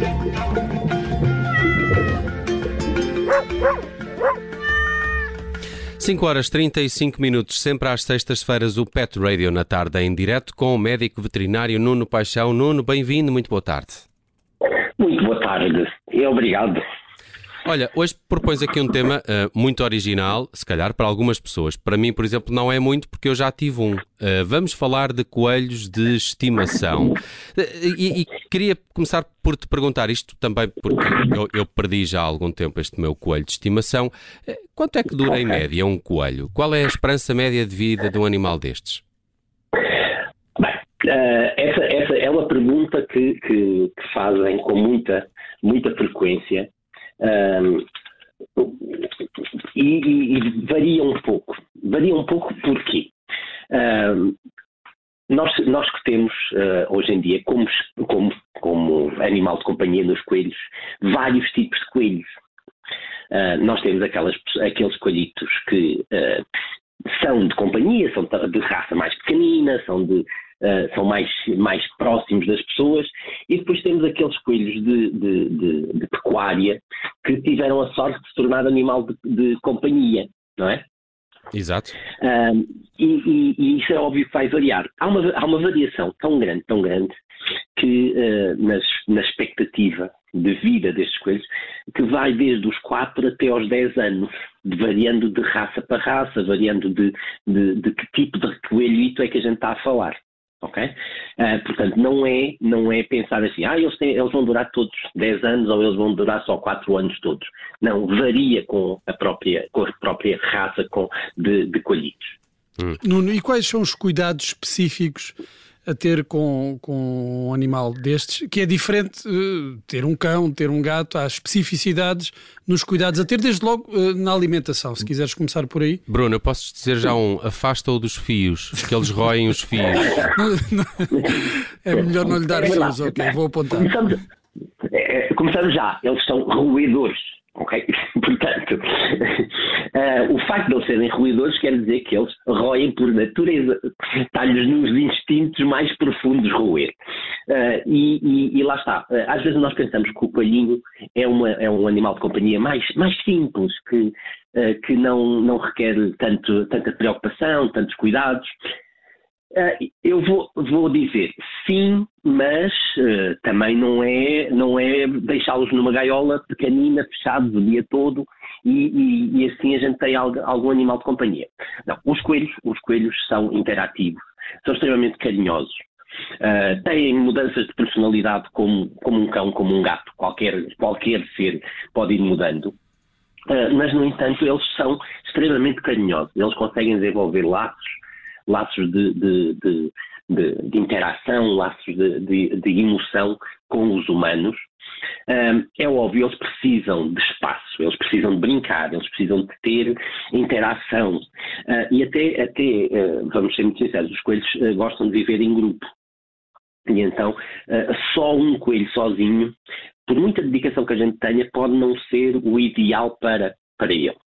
horas 35 minutos, sempre às sextas-feiras, o Pet Radio na tarde, em direto com o médico veterinário Nuno Paixão. Nuno, bem-vindo, muito boa tarde. Muito boa tarde e obrigado. Olha, hoje propões aqui um tema uh, muito original, se calhar para algumas pessoas. Para mim, por exemplo, não é muito porque eu já tive um. Uh, vamos falar de coelhos de estimação. Uh, e, e, queria começar por te perguntar isto também, porque eu, eu, perdi já há algum tempo este meu coelho de estimação. quanto é que dura em média um coelho? Qual é a esperança média de vida de um animal destes? Bem, essa, essa, é uma pergunta que, que, que fazem com muita, muita frequência um, e, e, varia um pouco. Varia um pouco porquê? Um, nós, nós que temos uh, hoje em dia, como, como, como animal de companhia nos coelhos, vários tipos de coelhos. Uh, nós temos aquelas, aqueles coelhitos que uh, são de companhia, são de raça mais pequenina, são de uh, são mais, mais próximos das pessoas, e depois temos aqueles coelhos de, de, de, de pecuária que tiveram a sorte de se tornar animal de, companhia, não é? Exato. Uh, e, e, e, isso é óbvio que vai variar. Há uma, há uma variação tão grande, tão grande, que uh, nas, na expectativa de vida destes coelhos, que vai desde os 4 até aos 10 anos, variando de raça para raça, variando de, de, de que tipo de coelhito é que a gente está a falar. Ok? Uh, portanto, não é, não é pensar assim, ah, eles, têm, eles vão durar todos 10 anos ou eles vão durar só 4 anos todos. Não, varia com a própria, com a própria raça com, de, de. Hum. Nuno, e quais são os cuidados específicos a ter com, com um animal destes, que é diferente uh, ter um cão, ter um gato, há especificidades nos cuidados a ter, desde logo uh, na alimentação, se quiseres começar por aí. Bruno, eu posso dizer já um, afasta-o dos fios, que eles roem os fios. é melhor não lhe dar é fios, ok, vou apontar. Começamos, é, começamos já, eles são roedores. Ok? Portanto, uh, o facto de eles serem ruidores quer dizer que eles roem por natureza, está-lhes nos instintos mais profundos roer. Uh, e, e, e, lá está. Uh, às vezes nós pensamos que o coelhinho é, uma, é um animal de companhia mais, mais simples, que, que não, não requer tanto, tanta preocupação, tantos cuidados. Uh, eu vou, vou, dizer sim, mas uh, também não é, não é deixá-los numa gaiola pequenina, fechados o dia todo e, e, e assim a gente tem algo, algum animal de companhia. Não, os coelhos, os coelhos são interativos, são extremamente carinhosos. Uh, têm mudanças de personalidade como, como um cão, como um gato, qualquer, qualquer ser pode ir mudando. Uh, mas, no entanto, eles são extremamente carinhosos. Eles conseguem desenvolver laços laços de, de, de, de interação, laços de, emoção com os humanos. é óbvio, eles precisam de espaço, eles precisam de brincar, eles precisam de ter interação. Uh, e até, até uh, vamos ser muito sinceros, os coelhos uh, gostam de viver em grupo. E então, só um coelho sozinho, por muita dedicação que a gente tenha, pode não ser o ideal para, para ele.